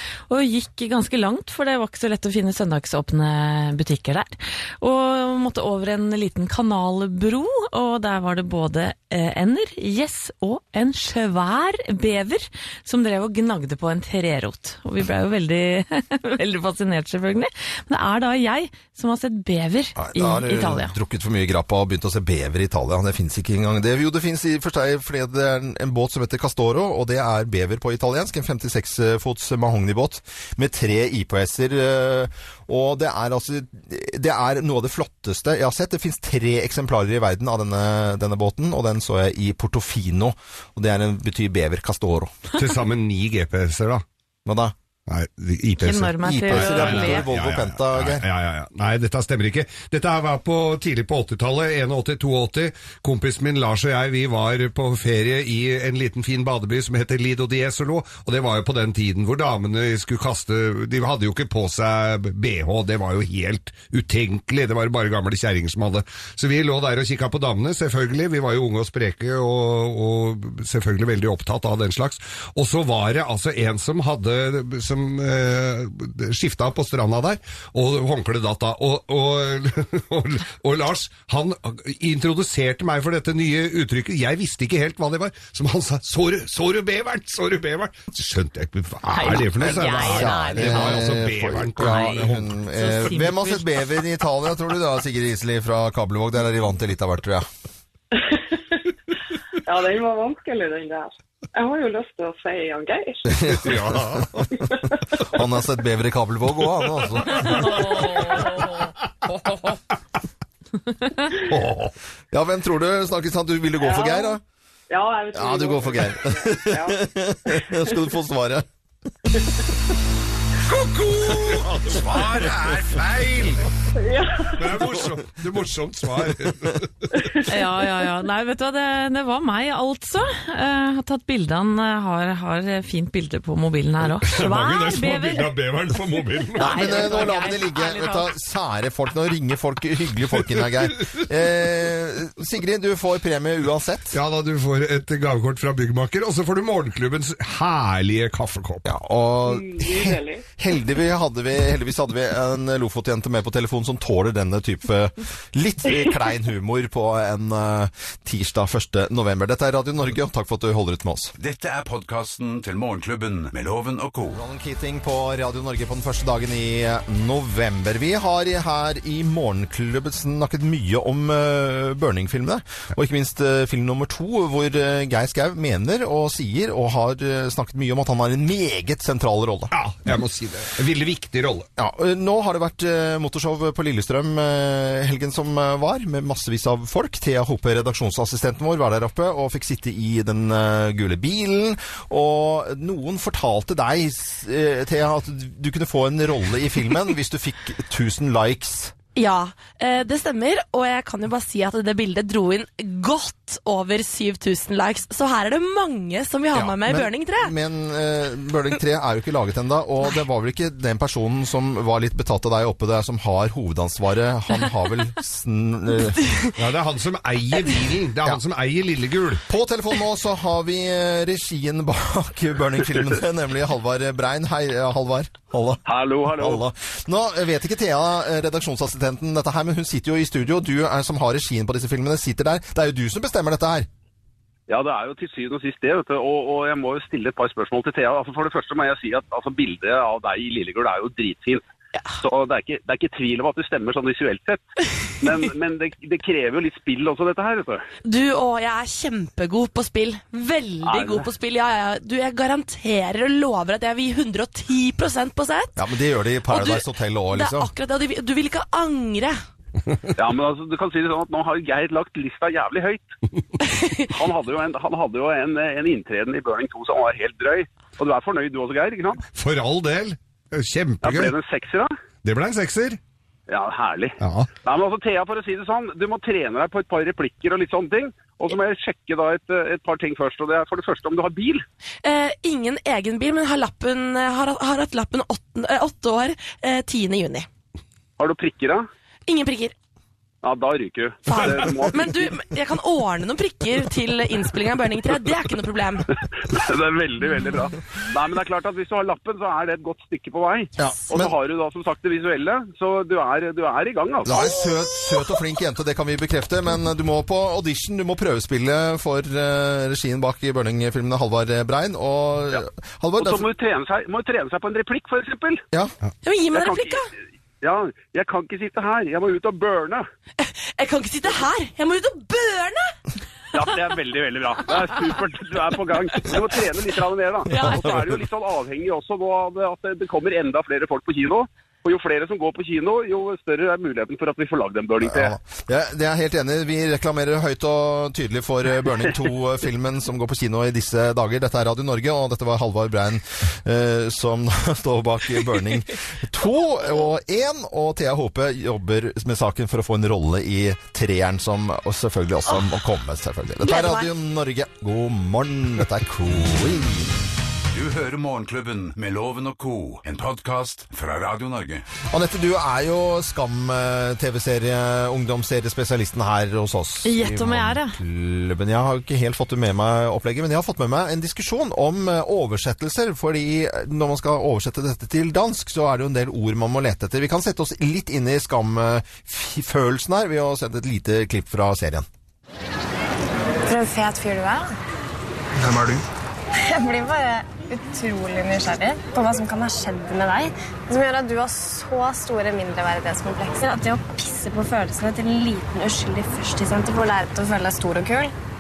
Og gikk ganske langt, for det var ikke så lett å finne søndagsåpne butikker der. Og måtte over en liten kanalbro, og der var det både eh, ender, gjess og en svær bever som drev og gnagde på en trerot. Og vi ble jo veldig, veldig fascinert, selvfølgelig. Men det er da jeg som har sett bever Nei, i da har du Italia. drukket for mye grappa og begynt å se bever i Italia. Det fins ikke engang. Det, jo, det fins i og for seg fordi det er en, en båt som heter Castoro, og det er bever på italiensk. En 56-fots mahognibåt med tre IPS-er. eh, Og det er altså Det er noe av det flotteste jeg har sett. Det fins tre eksemplarer i verden av denne, denne båten, og den så jeg i Portofino. Og det er en, betyr bever Castoro. Til sammen ni GPS-er, da. Hva da? Nei, Ikke IPS-er. når meg til IPS-er å er le. motor, Volvo Penta. ja, Geir. ja, ja, ja. Nei, dette stemmer ikke. Dette her var på, tidlig på 80-tallet, 81-82. Kompisen min Lars og jeg, vi var på ferie i en liten fin badeby som heter Lido di Esolo, og det var jo på den tiden hvor damene skulle kaste De hadde jo ikke på seg BH, det var jo helt utenkelig. Det var jo bare gamle kjerringer som hadde. Så vi lå der og kikka på damene, selvfølgelig. Vi var jo unge og spreke og, og selvfølgelig veldig opptatt av den slags. Og så var det altså en som hadde som eh, skifta på stranda der, og håndkleet datt av. Og, og, og, og Lars, han introduserte meg for dette nye uttrykket. Jeg visste ikke helt hva det var. Som han sa 'Så du, så du beveren? Så du beveren?' Så skjønte jeg ikke hva er det for noe. sa jeg. Nei, Hva nei, er det? Det var altså Eh, beveren folk- på ja, håndkleet. hun, Så eh, simpelt. Hvem har sett bever i Italia, tror du? da, Sigrid Isli fra Kabelvåg. Der er de vant til litt av hvert, tror jeg. Ja, den var vanskelig, den der. Jeg har jo lyst til å si Jan Geir. Ja. Han har sett bever i Kabelvåg òg, han altså. Ja, hvem tror du snakkes sant? Du, vil du gå for Geir, da? Ja, jeg vet Ja, du går for Geir. Ja. Skal du få svaret. Svaret er feil! Ja. Det er morsomt, det er morsomt svar. Ja, ja, ja. Nei, vet du hva, det, det var meg, altså. Jeg har tatt bilde av den. eh, Har, har fint bilde på mobilen her òg. Mange Svær som har bilde bever! av beveren på mobilen. Nei, Men eh, nå det var lar vi det Geir. ligge. Ærlig Vet du, talt. hva, sære folk. Nå ringer folk hyggelige folk inn her, Geir. Eh, Sigrid, du får premie uansett. Ja da, du får et gavekort fra byggmaker, og så får du morgenklubbens herlige kaffekopp. Ja, og Nydelig. heldigvis hadde, vi, heldigvis hadde vi en Lofot-jente med på telefon som tåler denne type litt klein humor på en eh, tirsdag 1. november. Dette er Radio Norge, og takk for at du holder ut med oss. Dette er podkasten til Morgenklubben med Loven og co. Ronan Keating på Radio Norge på den første dagen i eh, november. Vi har i- her i Morgenklubben snakket mye om eh, Burning-filmene, og ikke minst eh, film nummer to, hvor eh, Geir Skau mener og sier og har eh, snakket mye om at han har en meget sentral rolle. Ja, jeg må si det. En veldig viktig rolle. Ja, eh, Nå har det vært eh, motorshow på Lillestrøm eh, helgen som eh, var, med massevis av folk. Thea Hope, redaksjonsassistenten vår, var der oppe og fikk sitte i den eh, gule bilen. Og noen fortalte deg, s- eh, Thea, at du kunne få en rolle i filmen hvis du fikk 1000 likes. Ja, eh, det stemmer. Og jeg kan jo bare si at det bildet dro inn godt over 7000 likes. Så her er det mange som vil ha meg med i Burning 3. Men eh, Burning 3 er jo ikke laget ennå, og det var vel ikke den personen som var litt betatt av deg oppe der, som har hovedansvaret. Han har vel sn... eh, Ja, det er han som eier bilen. Det er han som eier Lillegul. På telefon nå så har vi eh, regien bak Burning-filmene, nemlig Halvard Brein. Hei, eh, Halvard. Halla. Hallo, Halla. Nå eh, vet ikke Thea, eh, redaksjonsassistenten, dette her, men hun sitter jo i studio. og Du er, som har regien på disse filmene, sitter der. Det er jo du som bestemmer dette her. Ja, det er jo til syvende og sist det, vet du. Og, og jeg må jo stille et par spørsmål til Thea. Altså, for det første må jeg si at altså, bildet av deg i Lillegul er jo dritfint. Så det er, ikke, det er ikke tvil om at det stemmer sånn visuelt sett. Men, men det, det krever jo litt spill også, dette her, vet du. Du, å, jeg er kjempegod på spill. Veldig Er du god på spill. Ja, ja, ja. Du, jeg garanterer og lover at jeg vil gi 110 på sett. Ja, men det gjør de i Og du- Paradise Hotel Det òg, er liksom. akkurat det. og Du, vil- du vil ikke angre. Ja, men altså, du kan si det sånn at nå har Geir lagt lista jævlig høyt. Han hadde jo en, han hadde jo en, en inntreden i Burning 2 som var helt drøy. Og du er fornøyd du også, Geir? ikke sant? For all del. Ja, ble Kjempegøy. det en sekser, da? Det ble en sekser. Ja, herlig. Ja. Nei, men altså, Thea, for å si det sånn, du må trene deg på et par replikker og litt sånne ting. Og så må jeg sjekke da et, eh, et par ting først. og det er For det første om du har bil. Eh, ingen egen bil, men har, lappen, eh, har, har hatt lappen åtte, eh, åtte år eh, 10. juni. Har du prikker da? Ingen prikker. Ja, da ryker du. Faen. Det- du må ha Men du, jeg kan ordne noen prikker til innspillinga av Burning 3. Det er ikke noe problem. det er veldig, veldig bra. Nei, men det er klart at Hvis du har lappen, så er det et godt stykke på vei. Ja, og men- så har du da som sagt det visuelle, så du er, du er i gang. Du altså. er en søt, søt og flink jente, det kan vi bekrefte, men du må på audition, du må prøvespille for eh, regien bak i Burning-filmene, Halvard Brein. Og, Halvard, Og så derfor- må du trene seg, må du trene seg på en replikk, for eksempel. ja. Jo, gi meg en Jeg kan replikk, da. ikke- Ja, jeg kan ikke sitte her. Jeg må ut og burne. Jeg kan ikke sitte her. Jeg må ut og børne! Ja, det er veldig, veldig bra. Det er supert. Du er på gang. Du må trene litt grann mer, da. Og så er det jo litt sånn avhengig også nå av at det- det kommer enda flere folk på kino. Og jo flere som går på kino, jo større er muligheten for at vi får lagd en burning til. Ja, det, det er jeg helt enig. i. Vi reklamerer høyt og tydelig for eh, Burning 2-filmen som går på kino i disse dager. Dette er Radio Norge, og dette var Halvard Brein eh, som står bak Burning 2 og 1. Og Thea Hope jobber med saken for å få en rolle i treeren, som og selvfølgelig også må komme. selvfølgelig. Dette Gleder er meg. Radio Norge. God morgen. Dette er Queen. Du Du hører Morgenklubben med Loven og Co., en podkast fra Radio Norge. Anette, du er jo Skam-TV-serie, ungdomsseriespesialisten her hos oss. Gjett om jeg er, ja. Morgenklubben. Jeg har ikke helt fått med meg opplegget, men jeg har fått med meg en diskusjon om eh, oversettelser. Fordi når man skal oversette dette til dansk, så er det jo en del ord man må lete etter. Vi kan sette oss litt inn i Skam-følelsen her ved å sende et lite klipp fra serien. For en fet fyr du er. Hvem er du? Jeg blir bare utrolig nysgjerrig på hva som kan ha skjedd med deg, som gjør at du har så store mindreverdighetskomplekser at det å pisse på følelsene til en liten uskyldig førstisjente for å lære deg å føle deg stor og kul